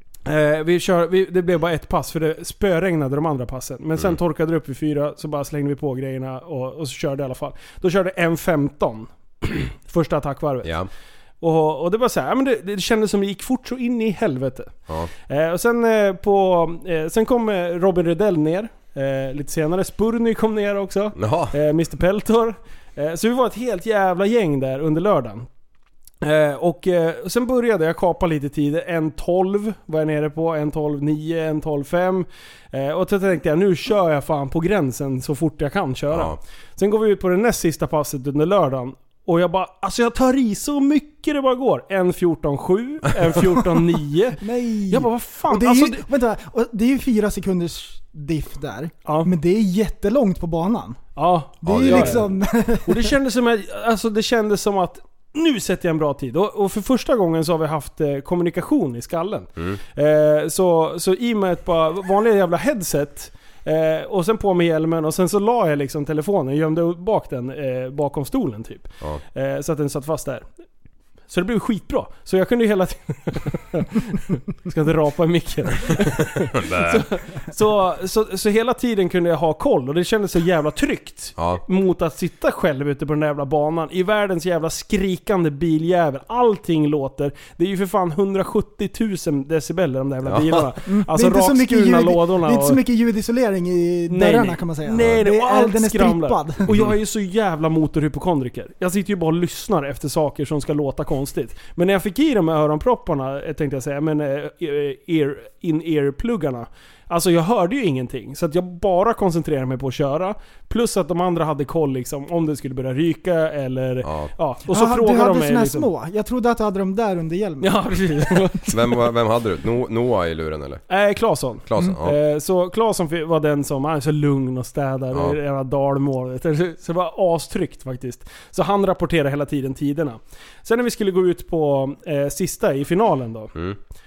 Eh, vi kör, vi, det blev bara ett pass för det spöregnade de andra passen. Men Mm. sen torkade det upp vid fyra, så bara slängde vi på grejerna och, och så körde i alla fall. Då körde en 15 första attackvarvet. Ja. Och, och det var så här, ja, men det, det kändes som det gick fort så in i helvete. Ja. Eh, och sen, eh, på, eh, sen kom eh, Robin Rödell ner eh, lite senare. Spurny kom ner också. Jaha. Eh, Mr Peltor. Eh, så vi var ett helt jävla gäng där under lördagen. Eh, och eh, och sen började jag kapa lite tid. En 12 var jag nere på, en 12 9, en 12 5. Eh, och då tänkte jag nu kör jag fan på gränsen så fort jag kan köra. Ja. Sen går vi ut på det näst sista passet under lördagen. Och jag bara, alltså jag tar i så mycket det bara går. En 14 7, en 14 9. Nej! Jag bara, vad fan? och det, är alltså, ju, det- vänta, och det är ju fyra sekunders diff där. Ja. Men det är jättelångt på banan. ja, Det är det ju är det. liksom... Och det kändes som, att- alltså det kändes som att nu sätter jag en bra tid. Och, och för första gången så har vi haft eh, kommunikation i skallen. Eh, så, så i och med ett par vanliga jävla headset eh, och sen på med hjälmen och sen så la jag liksom telefonen, gömde bak den eh, bakom stolen typ. Ja. Eh, så att den satt fast där. Så det blev skitbra. Så jag kunde ju hela tiden... Ska inte rapa i micken. så, så, så, så hela tiden kunde jag ha koll och det kändes så jävla tryggt Ja. mot att sitta själv ute på den där jävla banan i världens jävla skrikande biljävel. Allting låter. Det är ju för fan 170 000 decibel i de där jävla Ja. bilarna. Alltså Mm. det är inte så mycket rakskurna ljud, lådorna. Det är inte så och- mycket ljudisolering i Nej, dörrarna nej. kan man säga. Nej, det nej, och allt den är skramlar. strippad. Och jag är ju så jävla motorhypokondriker. Jag sitter ju bara och lyssnar efter saker som ska låta konstigt. Men när jag fick i de här öronpropparna, eh, tänkte jag säga, men eh, ear, in-ear-pluggarna. Alltså jag hörde ju ingenting. Så att jag bara koncentrerade mig på att köra. Plus att de andra hade koll liksom, om det skulle börja ryka eller... Ja. Ja. Och så Jaha, frågade du de hade mig... såna här liksom- små. Jag trodde att du hade dem där under hjälmen. Ja, precis. Vem, var- vem hade du? No, Noah i luren eller? Nej, Claesson. Klasen? Ja. Eh, Så Claesson fi- var den som, han är så lugn och städad Ja. och ja. dalmål. vet du. Så så det var astryggt faktiskt. Så han rapporterade hela tiden tiderna. Sen när vi skulle gå ut på eh, sista i finalen då. Mm.